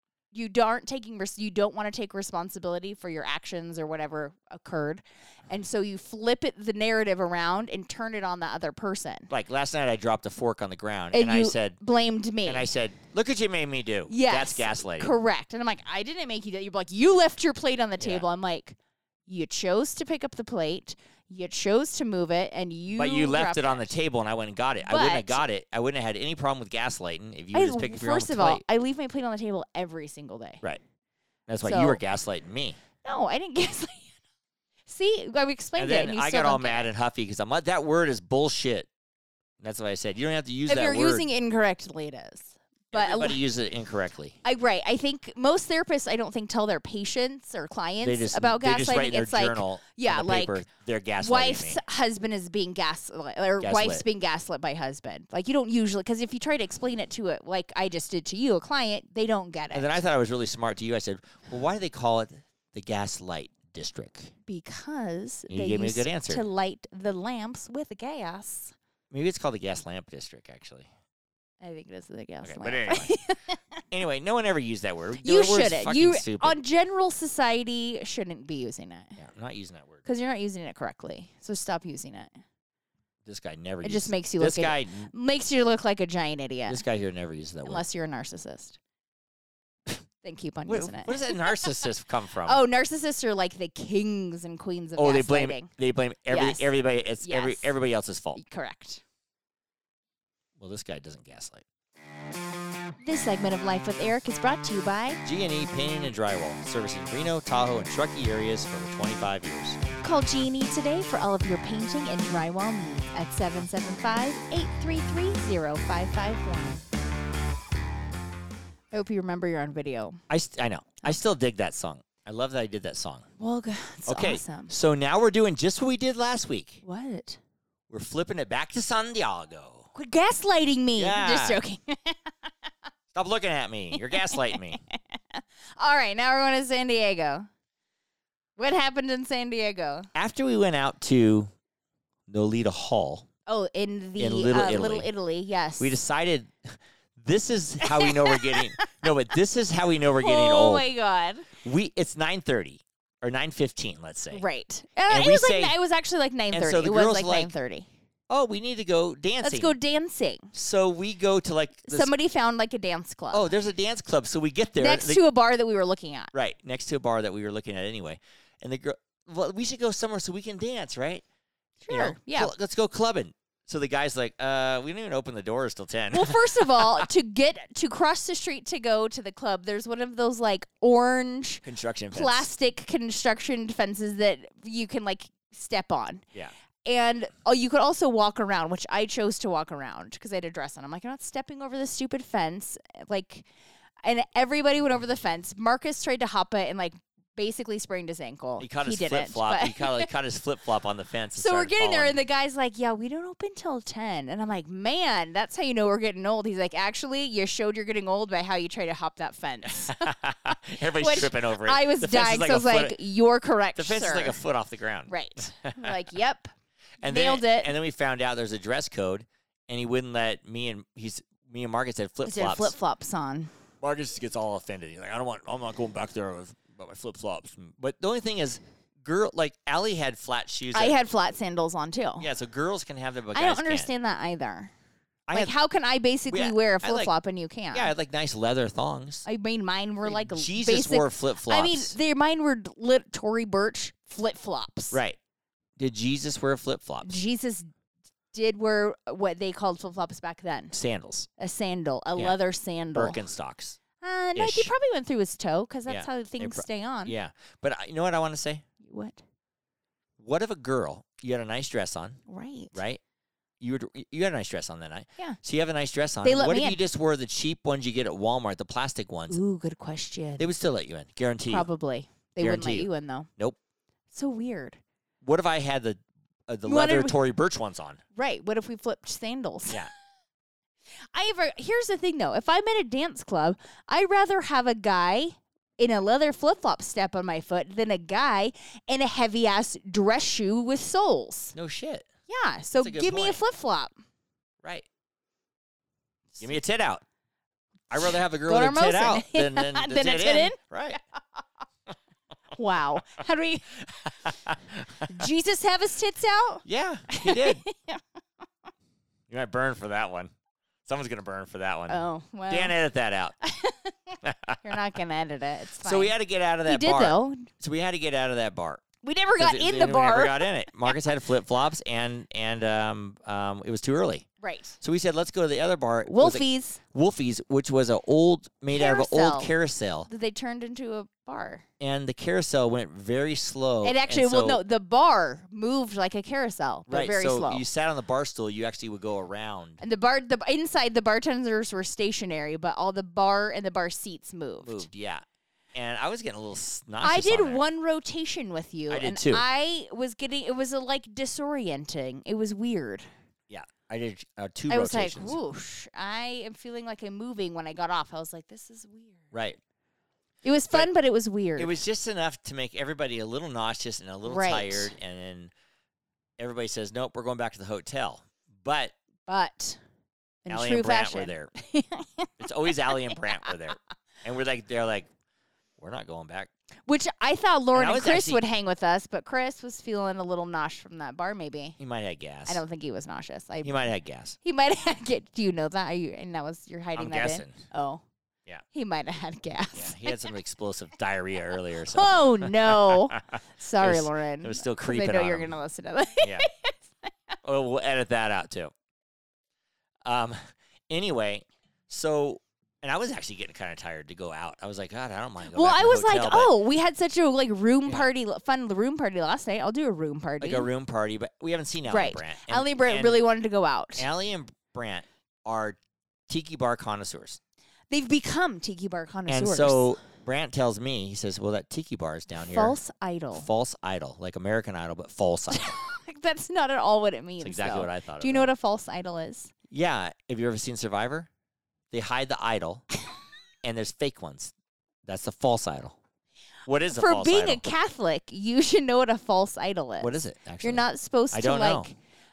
you aren't taking res- you don't want to take responsibility for your actions or whatever occurred, and so you flip it the narrative around and turn it on the other person. Like last night, I dropped a fork on the ground And and, I you- said, Blamed me. and I said, look what you made me do. Yes, that's gaslighting. Correct. And I'm like, I didn't make you that. You're like, you left your plate on the Yeah. table. I'm like, you chose to pick up the plate. You chose to move it, and you. But you left dropped it on the table, and I went and got it. I wouldn't But- have got it. I wouldn't have had any problem with gaslighting if you I- just picked up your own first of all, plate. I leave my plate on the table every single day. right. That's why you were So- gaslighting me. No, I didn't guess. See, I explained And it. then and you I still got all don't get mad and huffy because I'm like, that word is bullshit. That's what I said. You don't have to use it. If that you're word. using it incorrectly, it is. But a lo- Everybody uses it incorrectly. I, right, I think most therapists, I don't think, tell their patients or clients They just about they gaslighting. just write in their it's like, journal on yeah, the like, paper, they're gaslighting me. wife's husband is being gaslit or Gaslit. wife's being gaslit by husband. Like you don't usually because if you try to explain it to it like I just did to you, a client, they don't get And it then I thought I was really smart to you. I said, "Well, why do they call it the Gaslight District? because You they gave me a used good answer. to light the lamps with gas. Maybe it's called the Gas Lamp District, actually." I think this is the gas lamp. Okay, but anyway, anyway, no one ever used that word. you the word's shouldn't. fucking You stupid. on general society shouldn't be using it yeah, I'm not using that word. because you're not using it correctly. So stop using it. This guy never. It used just makes you this look guy. makes you look like a giant idiot This guy here never uses that unless you're a narcissist. then keep on word. Where, using it. where does that narcissist come from? Oh, narcissists are like the kings and queens of Oh, gaslighting. they blame they blame every, Yes. everybody. It's every Yes. everybody else's fault. Correct. Well, this guy doesn't gaslight. This segment of Life with Eric is brought to you by G&E Painting and Drywall, servicing Reno, Tahoe, and Truckee areas for over 25 years. Call G&E today for all of your painting and drywall needs at 775-833-0551. I hope you remember you're on video. I, st- I know. I still dig that song. I love that I did that song. Well, g- it's okay. awesome. So now we're doing just what we did last week. What? We're flipping it back to Santiago. Quit gaslighting me. I'm Just Yeah. joking. Stop looking at me. You're gaslighting me. all right, now we're going to San Diego. What happened in San Diego? After we went out to Nolita Hall, Oh, in the In Little uh, Little Italy. Italy, yes. we decided this is how we know we're getting no, but this is how we know we're getting oh old. my god! We it's 9:30 or 9:15, let's say. Right. Uh, And it we was say- like it was actually like nine and thirty. so the it was girls like like- nine thirty. oh, we need to go dancing. Let's go dancing. So we go to like this, Somebody found like a dance club Oh, there's a dance club. So we get there next the- to a bar that we were looking at. right next to a bar that we were looking at anyway, and the girl. Well, we should go somewhere so we can dance, right? Sure. You know, yeah. "Well, let's go clubbing. So the guy's like, uh, we didn't even open the doors till ten. Well, first of all, to get to cross the street to go to the club, there's one of those like orange Construction fence. plastic construction fences that you can like step on. Yeah. And oh, you could also walk around, which I chose to walk around because I had a dress on. I'm like, I'm not stepping over this stupid fence. Like, and everybody went over the fence. Marcus tried to hop it and like basically sprained his ankle. He caught his didn't, flip flop. but- He caught, like, caught his flip flop on the fence. and so we're started getting there, falling. and the guy's like, "Yeah, we don't open till 10. And I'm like, "Man, that's how you know we're getting old." He's like, "Actually, you showed you're getting old by how you try to hop that fence." Everybody's Which tripping over it. I was The fence is dying, like so I a was foot- like, "You're correct, the fence sir." is like a foot off the ground. right? I'm like, "Yep." And Nailed then, it. And then we found out there's a dress code, and he wouldn't let me and he's me and Marcus had flip Is there flops. flip flops on? Marcus gets all offended. He's like, I don't want. I'm not going back there with about my flip flops. But the only thing is, girl, like Allie had flat shoes. I that- had flat sandals on too. Yeah, so girls can have them, but I guys don't can't. understand that either. I like, had, how can I basically Yeah, wear I a like- flip flop and you can't? yeah, I had like nice leather thongs. I mean, mine were like Jesus basic. wore flip flops. I mean, they, mine were lit Tory Burch flip flops. right? Did Jesus wear flip flops? Jesus did wear what they called flip flops back then Sandals, a sandal, a Yeah. leather sandal. Birkenstocks. Uh, no, he ish. probably went through his toe because that's Yeah, how things pro- stay on. Yeah, but I, you know what I want to say? What? What if a girl? You had a nice dress on, Right. right? You were, you had a nice dress on that night. Yeah. So you have a nice dress on. They let what me if in. you just wore the cheap ones you get at Walmart, the plastic ones? Ooh, good question. They would still let you in, guarantee. you. probably. They wouldn't let Guarantee you. you in though. Nope. So weird. What if I had the uh, the You wanted leather to- Tory Birch ones on? Right. What if we flipped sandals? Yeah. I ever here's the thing though. If I'm in a dance club, I'd rather have a guy in a leather flip flop step on my foot than a guy in a heavy ass dress shoe with soles. No shit. Yeah. So That's a good give me a point. flip flop. Right. Give me a tit out. I'd rather have a girl Go to with a tit Hermosa. out than than, the Than a tit tit in? Right. Wow. How do we Jesus have his tits out? Yeah, he did. you might burn for that one. Someone's gonna burn for that one. Oh well Dan, edit that out. you're not gonna edit it. It's fine. So we had to get out of that we did bar. though. So we had to get out of that bar. We never got 'Cause it- in they the never bar. got in it. Marcus had flip flops, and and um, um, it was too early. right. So we said, let's go to the other bar. It was a- Wolfies Wolfie's, which was an old made out of an old Carousel. carousel, that they turned into a bar. and the carousel went very slow. It actually, Oh, and well, so- no, the bar moved like a carousel, but right. very so slow. you sat on the bar stool. You actually would go around, and the bar, the inside, the bartenders were stationary, but all the bar and the bar seats moved. moved, yeah. And I was getting a little snotty. I did on there. one rotation with you, I did and too. I was getting it was a, like disorienting. It was weird. Yeah, I did uh, two I was like, rotations. "Whoosh!" I am feeling like I'm moving when I got off. I was like, "This is weird." right. It was fun, but it was weird. It was just enough to make everybody a little nauseous and a little Right. tired, and then everybody says, "Nope, we're going back to the hotel." But but in Allie true and Brant fashion, were there. It's always Allie and Brant were there, and we're like, they're like, "We're not going back." Which I thought Lauren I and, was Chris actually- would hang with us, but Chris was feeling a little nosh from that bar. Maybe He might have gas. I don't think he was nauseous. I He might have had gas. he might have get. Do you know that? Are you and that was you're hiding I'm that guessing. in? Oh, Yeah. He might have had gas. Yeah, he had some explosive diarrhea earlier. So Oh no! Sorry, was- Lauren. it was still 'cause creeping I know on you're him. gonna listen to that. yeah. Oh, we'll edit that out too. Um. Anyway, so and I was actually getting kind of tired to go out. I was like, God, I don't mind. Going well, back I to the was like, hotel, but oh, we had such a like room Yeah. party, fun room party last night. I'll do a room party. like a room party, but we haven't seen Allie right? and Brant. And- Allie and Brant and really wanted to go out. Allie and Brant are tiki bar connoisseurs, They've become tiki bar connoisseurs. and so Brant tells me, he says, "Well, that tiki bar is down here." false idol. False idol, like American Idol, but false idol. Like, that's not at all what it means. That's exactly though. what I thought. Do you it know meant. what a false idol is? Yeah. Have you ever seen Survivor? They hide the idol, and there's fake ones. That's the false idol. What is a For false being idol? a Catholic, you should know what a false idol is. what is it? Actually, You're not supposed I to don't know.